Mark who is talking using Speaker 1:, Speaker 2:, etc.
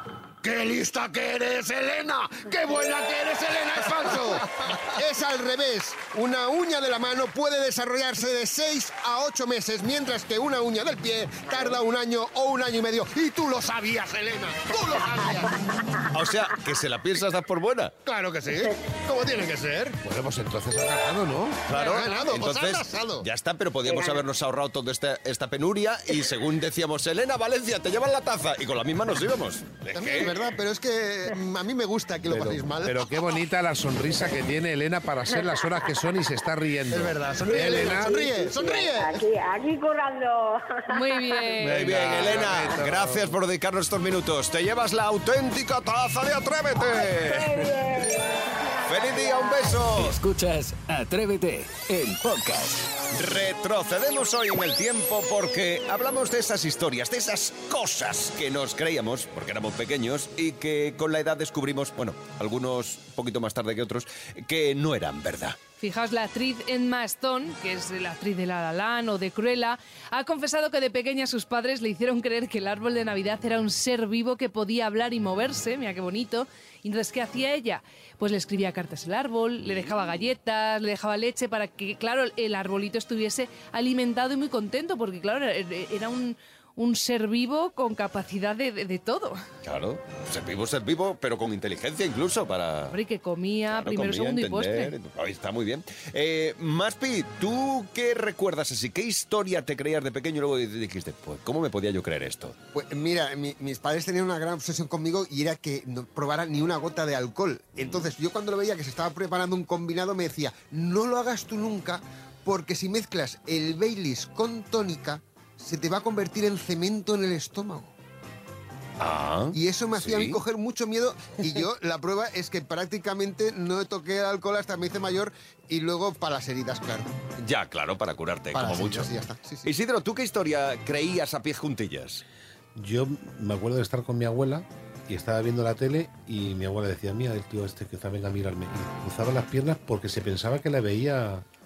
Speaker 1: ¡Qué lista que eres, Elena! ¡Qué buena que eres, Elena! ¡Es falso! es al revés. Una uña de la mano puede desarrollarse de 6 a 8 meses, mientras que una uña del pie tarda un año o un año y medio. Y tú lo sabías, Elena. ¡Tú lo sabías!
Speaker 2: O sea, que se la piensas dar por buena.
Speaker 1: claro que sí. Como tiene que ser.
Speaker 3: Bueno, pues entonces ha ganado, ¿no?
Speaker 2: Claro,
Speaker 1: Pues Ha ganado, os ha
Speaker 2: entonces
Speaker 1: arrasado.
Speaker 2: ya está, pero podíamos habernos ahorrado toda esta, esta penuria y según decíamos, Elena, Valencia, te llevan la taza y con la misma nos íbamos. Es
Speaker 1: También es
Speaker 2: que-
Speaker 1: verdad, pero es que mm, a mí me gusta que lo
Speaker 3: Pero,
Speaker 1: paséis mal.
Speaker 3: pero qué bonita la sonrisa que tiene Elena para ser las horas que son y se está riendo.
Speaker 1: Es verdad, sonríe, Elena, sonríe, sonríe.
Speaker 4: Aquí, aquí currando.
Speaker 5: Muy
Speaker 2: Muy
Speaker 5: bien.
Speaker 2: bien,
Speaker 3: Venga,
Speaker 2: Elena,
Speaker 3: Loreto.
Speaker 2: gracias por dedicarnos estos minutos. Te llevas la auténtica taza de Atrévete.
Speaker 4: Muy bien.
Speaker 2: ¡Feliz día, un beso!
Speaker 6: Escuchas Atrévete, el podcast.
Speaker 2: Retrocedemos hoy en el tiempo porque hablamos de esas historias, de esas cosas que nos creíamos porque éramos pequeños y que con la edad descubrimos, bueno, algunos un poquito más tarde que otros, que no eran verdad.
Speaker 5: Fijaos, la actriz Emma Stone, que es la actriz de La La Land o de Cruella, ha confesado que de pequeña sus padres le hicieron creer que el árbol de Navidad era un ser vivo que podía hablar y moverse, mira qué bonito. Y entonces, ¿qué hacía ella? Pues le escribía cartas al árbol, le dejaba galletas, le dejaba leche para que, claro, el arbolito estuviese alimentado y muy contento, porque, claro, era- era un, un ser vivo con capacidad de, de- de todo.
Speaker 2: Claro, ser vivo, ser vivo, pero con inteligencia incluso para...
Speaker 5: Hombre, que comía
Speaker 2: Claro,
Speaker 5: primero,
Speaker 2: comida,
Speaker 5: segundo y
Speaker 2: entender.
Speaker 5: postre.
Speaker 2: Ahí Está muy bien. Eh, Maspi, ¿tú qué recuerdas así? ¿Qué historia te creías de pequeño y luego dijiste, pues, ¿cómo me podía yo creer esto?
Speaker 1: Pues mira, mi- mis padres tenían una gran obsesión conmigo y era que no probara ni una gota de alcohol. Entonces yo cuando lo veía que se estaba preparando un combinado me decía, no lo hagas tú nunca porque si mezclas el Baileys con tónica se te va a convertir en cemento en el estómago.
Speaker 2: Ah.
Speaker 1: Y eso me hacía a mí
Speaker 2: ¿sí?
Speaker 1: coger mucho miedo y yo la prueba es que prácticamente no toqué alcohol hasta me hice mayor y luego para las heridas, claro.
Speaker 2: Ya, claro, para curarte,
Speaker 1: Para
Speaker 2: como
Speaker 1: las
Speaker 2: mucho.
Speaker 1: heridas y ya está. Sí, sí.
Speaker 2: Isidro, ¿tú qué historia creías a pies juntillas?
Speaker 3: Yo me acuerdo de estar con mi abuela y estaba viendo la tele y mi abuela decía, mira, el tío este que está, venga a mirarme. Y cruzaba las piernas porque se pensaba que le veía